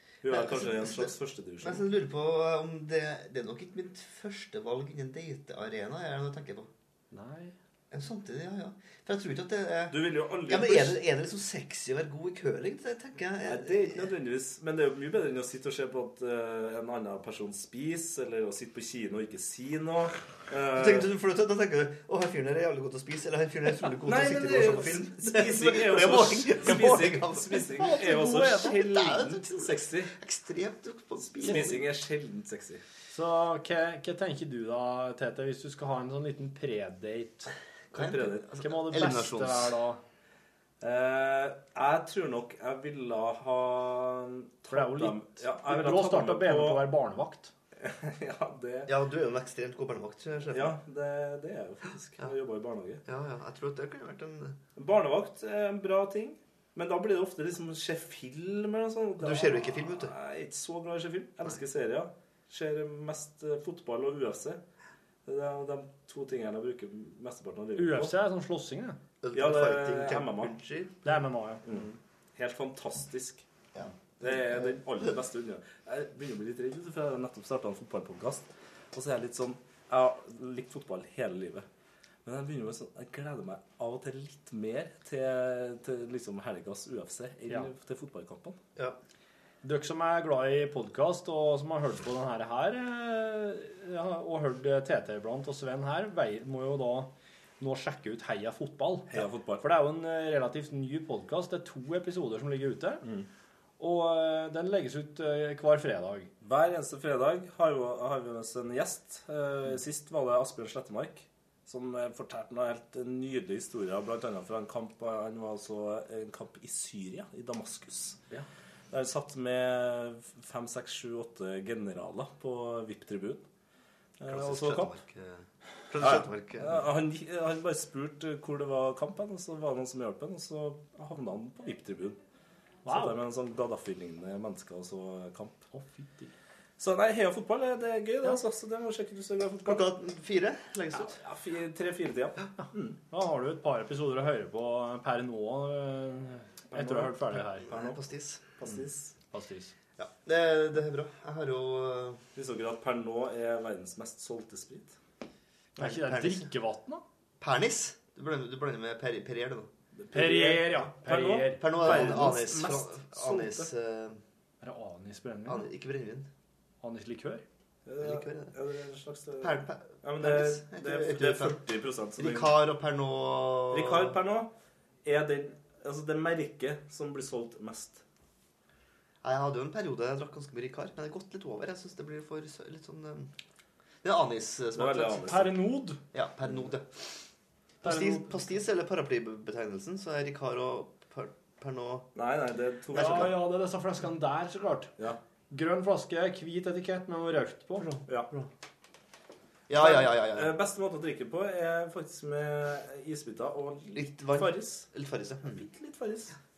Hun Men- er kanskje i en slags Men jeg førstedivisjon. synes jeg lurer på om det, det er nok ikke mitt første valg innen datearena. Er det noe å tenke på? Nei Men samtidig, ja, ja. For jeg tror ikke at det er Du vil jo aldri ja, men er det, er det liksom sexy å være god i curling? Det tenker jeg. Nei, det er ikke nødvendigvis Men det er jo mye bedre enn å sitte og se på at eh, en annen person spiser, eller å sitte på kino og ikke si noe. Du Eh, tenker, du- for da da tenker du å, han fyren her er jævlig god til å spise, eller han fyren her er utrolig god Nei, til å men sitte og det er se jo på film. spising er jo Det er også måling. Det er måling, Spising, altså. spising er jo også Det er jo sjeldent utrolig. sexy. Ekstremt dukk på spising. Spising er sjeldent sexy. Så hva, hva tenker du da, Tete, hvis du skal ha en sånn liten predate? Hva er det? Altså, Hvem var det beste eliminasjons- her da? Eh, jeg tror nok jeg ville ha For det er jo tatt dem- litt ja, jeg ville Du har ha tatt starta dem BM på å på- være barnevakt. Ja, det, Ja, du er jo en ekstremt god barnevakt. sjef. ja, det, det er jeg jo faktisk. Ja. Jeg jobber i barnehage. ja, ja. Jeg tror at det kunne vært en Barnevakt er en bra ting. Men da blir det ofte liksom se film eller noe sånt. Du ser jo ikke film, vet du. Nei, ikke så bra å se film. Elsker serier. Ser mest eh, fotball og UFC. Det er de to tingene jeg bruker mesteparten av livet UFC er sånn slåssing, det. Ultimate Ja, det er Fighting MMA. Championship. Det er MMA, ja. på. Helt fantastisk. Ja. Det er den aller beste unna. Jeg begynner å bli litt redd, vet du, for jeg har nettopp starta en fotballpodkast. Og så er jeg litt sånn Jeg har likt fotball hele livet. Men jeg begynner med sånn, jeg gleder meg av og til litt mer til, til liksom helgas UFC enn Ja. til fotballkampene. Ja. Dere som er glad i podkast, og som har hørt på denne her, her, eh, ja, og hørt eh, Tete iblant, og Sven her, vei- må jo da nå sjekke ut Heia fotball. Heia fotball. For det er jo en eh, relativt ny podkast. Det er to episoder som ligger ute. Og eh, den legges ut eh, hver fredag. Hver eneste fredag har, jo, har vi med oss en gjest. Eh, sist var det Asbjørn Slettemark, som eh, fortalte noen helt nydelige historier, bl.a. fra en kamp eh, Han var altså en kamp i Syria, i Damaskus. Ja. Der han satt med fem, seks, sju, åtte generaler på VIP-tribunen. Eh, og så kamp. Skjøtemark. Ja, han, han bare spurte hvor det var kamp, hen, og så var det noen som hjalp ham, og så havna han på VIP-tribunen. Wow. Wow. Satt der med en sånn Gaddafi-lignende menneske og så kamp. Å, fytti. Så nei, heia fotball, det er gøy, det. Altså, så det må du sjekke ut. hvis du er glad i fotball. Klokka fire legges ut. Ja, fi- Tre-fire tida. Da har du et par episoder å høre på per nå eh, etter å ha hørt ferdig her. Nei, Pastis. Pastis. Pastis. Eh, Ja, det, det er bra. Jeg har jo eh, Visste dere at per nå er verdens mest solgte sprit? Er ikke det Pernis. drikkevann, da? Pernis. Du blander, du blander med per, Perrier, du nå. Perrier, ja. Per nå? Perrier. Per nå er det Verdens anis, mest Mm. fra- anis, eh, Er det anisbrennevin? anis Ikke brennevin. Anislikør? Ja, likevel, ja. ja, det er en slags eh, Per, per, ja, men det, er- Pernis. det, er- det er 40 som er- Ricard og Pernod Ricard per nå er den, altså det merket som blir solgt mest. Jeg hadde jo en periode jeg drakk ganske mye Ricard, men det har gått litt over. Jeg synes det blir for sø- litt sånn eh, Det er eh, Det er anissmak. veldig rett og slett. annerledes. Pernod? Ja, Pernod. ja. Pastis, Pernod. pastis eller paraplybetegnelsen, så er Ricard og per, Pernod Nei, nei, det er to Ja, ja, det er disse flaskene der, så klart. Ja. Grønn flaske, hvit etikett med noe rødt på. Så. ja. Ja, ja, ja. ja, ja. Eh, Beste måte å drikke på er faktisk med isbiter og litt Litt vann. Farris. Litt farris, ja. Mm. Litt, litt Farris.